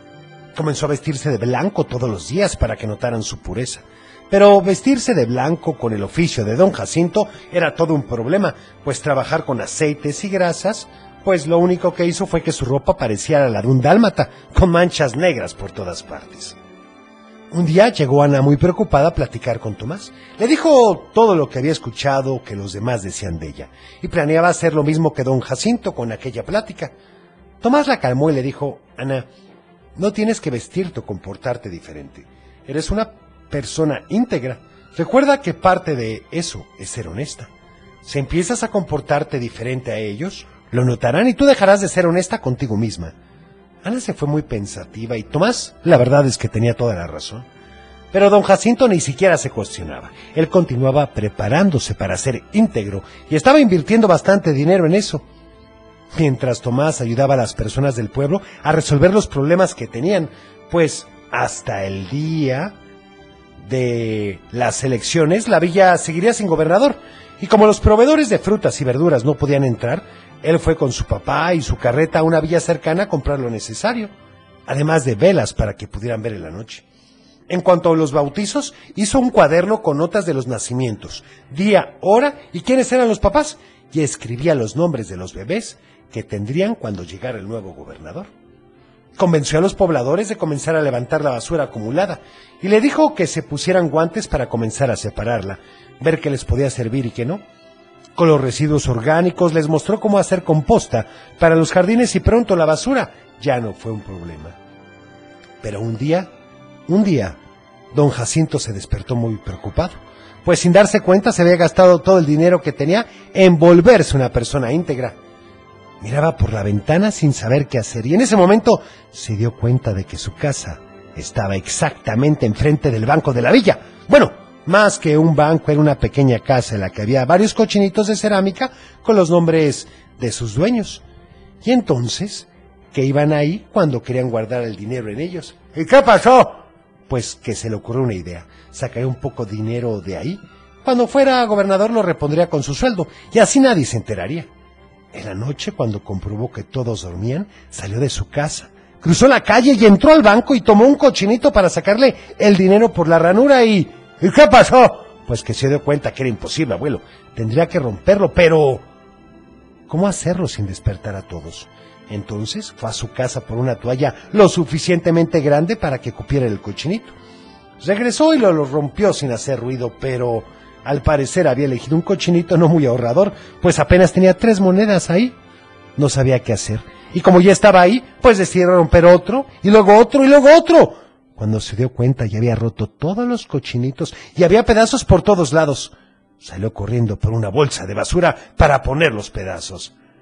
Comenzó a vestirse de blanco todos los días para que notaran su pureza. Pero vestirse de blanco con el oficio de don Jacinto era todo un problema, pues trabajar con aceites y grasas, pues lo único que hizo fue que su ropa pareciera la de un dálmata, con manchas negras por todas partes. Un día llegó Ana muy preocupada a platicar con Tomás. Le dijo todo lo que había escuchado que los demás decían de ella, y planeaba hacer lo mismo que don Jacinto con aquella plática. Tomás la calmó y le dijo, Ana, no tienes que vestirte o comportarte diferente. Eres una persona íntegra. Recuerda que parte de eso es ser honesta. Si empiezas a comportarte diferente a ellos, lo notarán y tú dejarás de ser honesta contigo misma. Ana se fue muy pensativa y Tomás, la verdad es que tenía toda la razón. Pero don Jacinto ni siquiera se cuestionaba. Él continuaba preparándose para ser íntegro y estaba invirtiendo bastante dinero en eso. Mientras Tomás ayudaba a las personas del pueblo a resolver los problemas que tenían, pues hasta el día de las elecciones, la villa seguiría sin gobernador. Y como los proveedores de frutas y verduras no podían entrar, él fue con su papá y su carreta a una villa cercana a comprar lo necesario, además de velas para que pudieran ver en la noche. En cuanto a los bautizos, hizo un cuaderno con notas de los nacimientos, día, hora y quiénes eran los papás, y escribía los nombres de los bebés que tendrían cuando llegara el nuevo gobernador. convenció a los pobladores de comenzar a levantar la basura acumulada y le dijo que se pusieran guantes para comenzar a separarla, ver qué les podía servir y qué no. Con los residuos orgánicos les mostró cómo hacer composta para los jardines y pronto la basura ya no fue un problema. Pero un día, un día, don Jacinto se despertó muy preocupado, pues sin darse cuenta se había gastado todo el dinero que tenía en volverse una persona íntegra. Miraba por la ventana sin saber qué hacer y en ese momento se dio cuenta de que su casa estaba exactamente enfrente del banco de la villa. Bueno, más que un banco era una pequeña casa en la que había varios cochinitos de cerámica con los nombres de sus dueños. Y entonces, que iban ahí cuando querían guardar el dinero en ellos. ¿Y qué pasó? Pues que se le ocurrió una idea. Sacaría un poco de dinero de ahí. Cuando fuera gobernador lo repondría con su sueldo y así nadie se enteraría. En la noche, cuando comprobó que todos dormían, salió de su casa, cruzó la calle y entró al banco y tomó un cochinito para sacarle el dinero por la ranura y... ¿Y qué pasó? Pues que se dio cuenta que era imposible, abuelo. Tendría que romperlo, pero... ¿Cómo hacerlo sin despertar a todos? Entonces fue a su casa por una toalla lo suficientemente grande para que cupiera el cochinito. Regresó y lo, lo rompió sin hacer ruido, pero al parecer había elegido un cochinito no muy ahorrador, pues apenas tenía tres monedas ahí. No sabía qué hacer. Y como ya estaba ahí, pues decidió romper otro, y luego otro, y luego otro. Cuando se dio cuenta ya había roto todos los cochinitos y había pedazos por todos lados. Salió corriendo por una bolsa de basura para poner los pedazos.